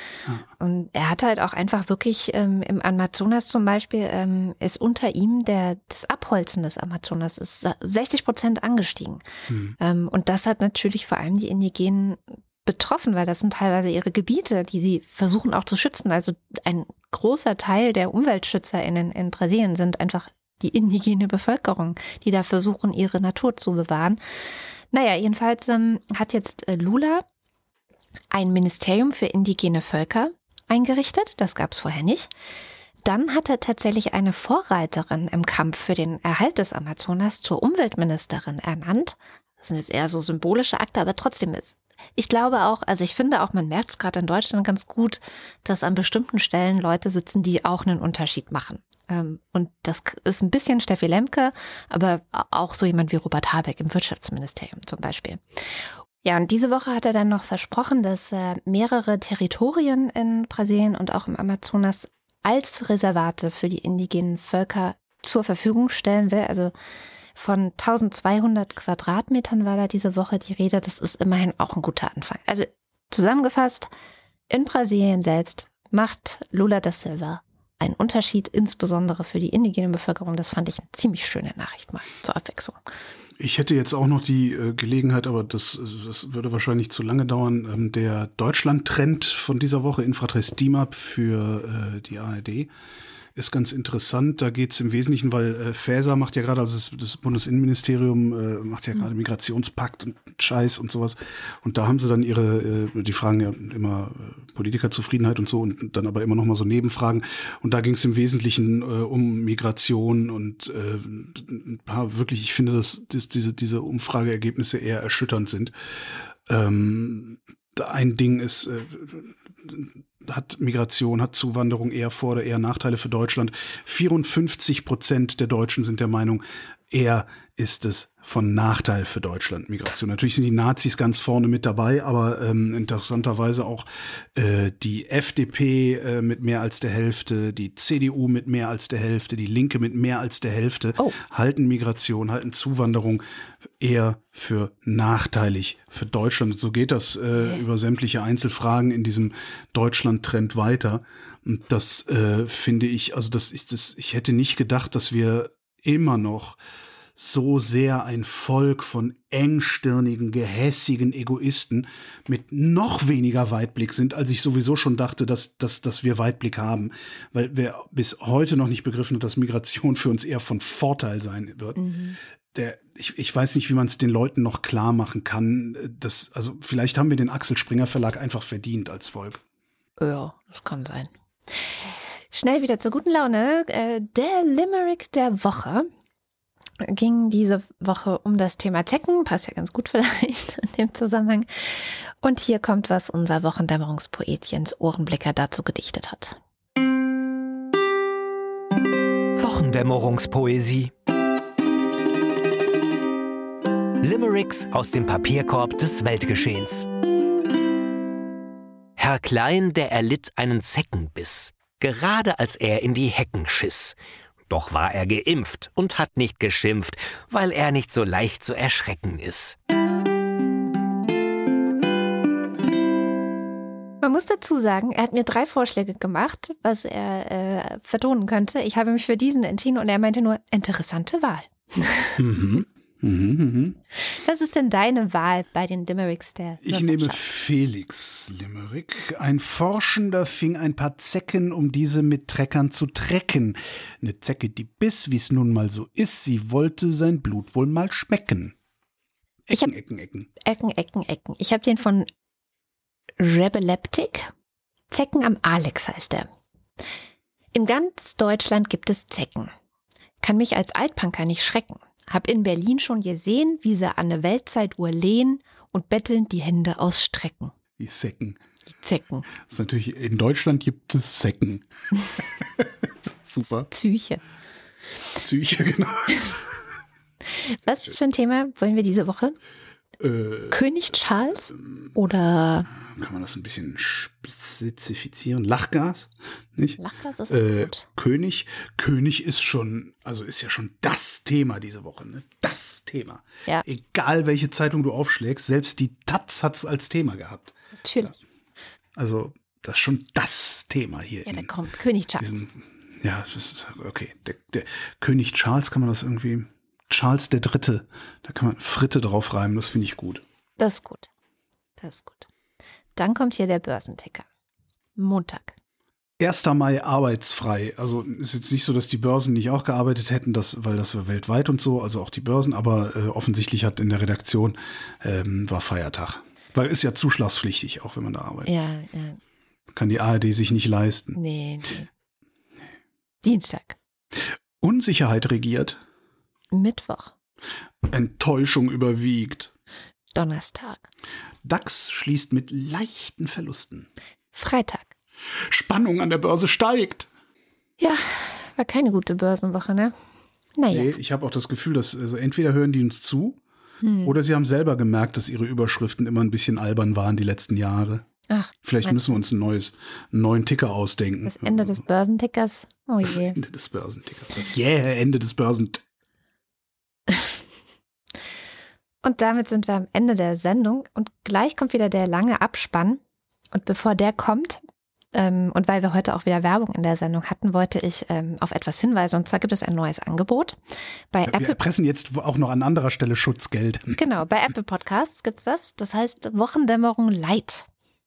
Und er hat halt auch einfach wirklich ähm, im Amazonas zum Beispiel, ähm, ist unter ihm der, das Abholzen des Amazonas ist 60 Prozent angestiegen. Hm. Ähm, und das hat natürlich vor allem die Indigenen betroffen, weil das sind teilweise ihre Gebiete, die sie versuchen auch zu schützen. Also ein großer Teil der UmweltschützerInnen in Brasilien sind einfach die indigene Bevölkerung, die da versuchen, ihre Natur zu bewahren. Naja, jedenfalls ähm, hat jetzt äh, Lula ein Ministerium für indigene Völker eingerichtet. Das gab es vorher nicht. Dann hat er tatsächlich eine Vorreiterin im Kampf für den Erhalt des Amazonas zur Umweltministerin ernannt. Das sind jetzt eher so symbolische Akte, aber trotzdem ist. Ich glaube auch, also ich finde auch, man merkt es gerade in Deutschland ganz gut, dass an bestimmten Stellen Leute sitzen, die auch einen Unterschied machen. Ähm, und das ist ein bisschen Steffi Lemke, aber auch so jemand wie Robert Habeck im Wirtschaftsministerium zum Beispiel. Ja, und diese Woche hat er dann noch versprochen, dass er mehrere Territorien in Brasilien und auch im Amazonas als Reservate für die indigenen Völker zur Verfügung stellen will. Also von 1200 Quadratmetern war da diese Woche die Rede. Das ist immerhin auch ein guter Anfang. Also zusammengefasst, in Brasilien selbst macht Lula da Silva einen Unterschied, insbesondere für die indigene Bevölkerung. Das fand ich eine ziemlich schöne Nachricht mal zur Abwechslung. Ich hätte jetzt auch noch die äh, Gelegenheit, aber das, das würde wahrscheinlich zu lange dauern. Ähm, der Deutschland-Trend von dieser Woche, Infratres DIMAP für äh, die ARD, ist ganz interessant. Da geht es im Wesentlichen, weil äh, Faeser macht ja gerade, also das, das Bundesinnenministerium äh, macht ja gerade mhm. Migrationspakt und Scheiß und sowas. Und da haben sie dann ihre, äh, die fragen ja immer äh, Politikerzufriedenheit und so und dann aber immer noch mal so Nebenfragen. Und da ging es im Wesentlichen äh, um Migration und äh, ein paar wirklich, ich finde, dass, dass diese, diese Umfrageergebnisse eher erschütternd sind. Ähm, ein Ding ist, äh, hat Migration, hat Zuwanderung eher Vor- oder eher Nachteile für Deutschland. 54 Prozent der Deutschen sind der Meinung, eher ist es von Nachteil für Deutschland Migration. Natürlich sind die Nazis ganz vorne mit dabei, aber ähm, interessanterweise auch äh, die FDP äh, mit mehr als der Hälfte, die CDU mit mehr als der Hälfte, die Linke mit mehr als der Hälfte oh. halten Migration, halten Zuwanderung eher für nachteilig für Deutschland. Und so geht das äh, über sämtliche Einzelfragen in diesem Deutschland-Trend weiter. Und das äh, finde ich, also das ist das, ich hätte nicht gedacht, dass wir immer noch so sehr ein Volk von engstirnigen, gehässigen Egoisten mit noch weniger Weitblick sind, als ich sowieso schon dachte, dass, dass, dass wir Weitblick haben, weil wer bis heute noch nicht begriffen hat, dass Migration für uns eher von Vorteil sein wird. Mhm. Der, ich, ich weiß nicht, wie man es den Leuten noch klar machen kann. Dass, also vielleicht haben wir den Axel Springer Verlag einfach verdient als Volk. Ja, das kann sein. Schnell wieder zur guten Laune. Äh, der Limerick der Woche ging diese Woche um das Thema Zecken. Passt ja ganz gut vielleicht in dem Zusammenhang. Und hier kommt, was unser Wochendämmerungspoet Jens Ohrenblicker dazu gedichtet hat. Wochendämmerungspoesie. Limericks aus dem Papierkorb des Weltgeschehens. Herr Klein, der erlitt einen Zeckenbiss gerade als er in die Hecken schiss. Doch war er geimpft und hat nicht geschimpft, weil er nicht so leicht zu erschrecken ist. Man muss dazu sagen, er hat mir drei Vorschläge gemacht, was er äh, vertonen könnte. Ich habe mich für diesen entschieden und er meinte nur, interessante Wahl. Mhm. Mhm, mhm. Was ist denn deine Wahl bei den Limericks der Ich nehme Felix Limerick. Ein Forschender fing ein paar Zecken, um diese mit Treckern zu trecken. Eine Zecke, die biss, wie's nun mal so ist, sie wollte sein Blut wohl mal schmecken. Ecken, Ecken, Ecken. Ecken, Ecken, Ecken. Ich habe den von Rebeleptic. Zecken am Alex heißt er. In ganz Deutschland gibt es Zecken. Kann mich als Altpunker nicht schrecken. Hab in Berlin schon gesehen, wie sie an der Weltzeituhr lehnen und bettelnd die Hände ausstrecken. Die Säcken. Die Zecken. Das ist natürlich, in Deutschland gibt es Säcken. Super. Psyche. Psyche, genau. Was für ein Thema wollen wir diese Woche? Äh, König Charles oder kann man das ein bisschen spezifizieren? Lachgas, nicht? Lachgas ist äh, gut. König, König ist schon, also ist ja schon das Thema diese Woche, ne? Das Thema. Ja. Egal welche Zeitung du aufschlägst, selbst die Taz hat es als Thema gehabt. Natürlich. Ja. Also das ist schon das Thema hier. Ja, da kommt König Charles. Diesen, ja, das ist okay. Der, der König Charles kann man das irgendwie Charles der Dritte. Da kann man Fritte drauf reimen, das finde ich gut. Das ist gut. Das ist gut. Dann kommt hier der Börsenticker. Montag. 1. Mai arbeitsfrei. Also ist jetzt nicht so, dass die Börsen nicht auch gearbeitet hätten, das, weil das war weltweit und so, also auch die Börsen, aber äh, offensichtlich hat in der Redaktion ähm, war Feiertag. Weil ist ja zuschlagspflichtig, auch wenn man da arbeitet. Ja, ja. Kann die ARD sich nicht leisten. Nee, nee. Dienstag. Unsicherheit regiert. Mittwoch. Enttäuschung überwiegt. Donnerstag. DAX schließt mit leichten Verlusten. Freitag. Spannung an der Börse steigt. Ja, war keine gute Börsenwoche, ne? Naja. Nee, ich habe auch das Gefühl, dass also entweder hören die uns zu Hm. oder sie haben selber gemerkt, dass ihre Überschriften immer ein bisschen albern waren die letzten Jahre. Ach, Vielleicht müssen wir uns ein neues, einen neuen Ticker ausdenken. das Ende des Börsentickers. Oh Das je. Ende des Börsentickers. Das jähe Ende des Börsen. Und damit sind wir am Ende der Sendung und gleich kommt wieder der lange Abspann. Und bevor der kommt, ähm, und weil wir heute auch wieder Werbung in der Sendung hatten, wollte ich ähm, auf etwas hinweisen. Und zwar gibt es ein neues Angebot. Bei Wir Apple, erpressen jetzt auch noch an anderer Stelle Schutzgeld. genau, bei Apple Podcasts gibt es das. Das heißt Wochendämmerung Light.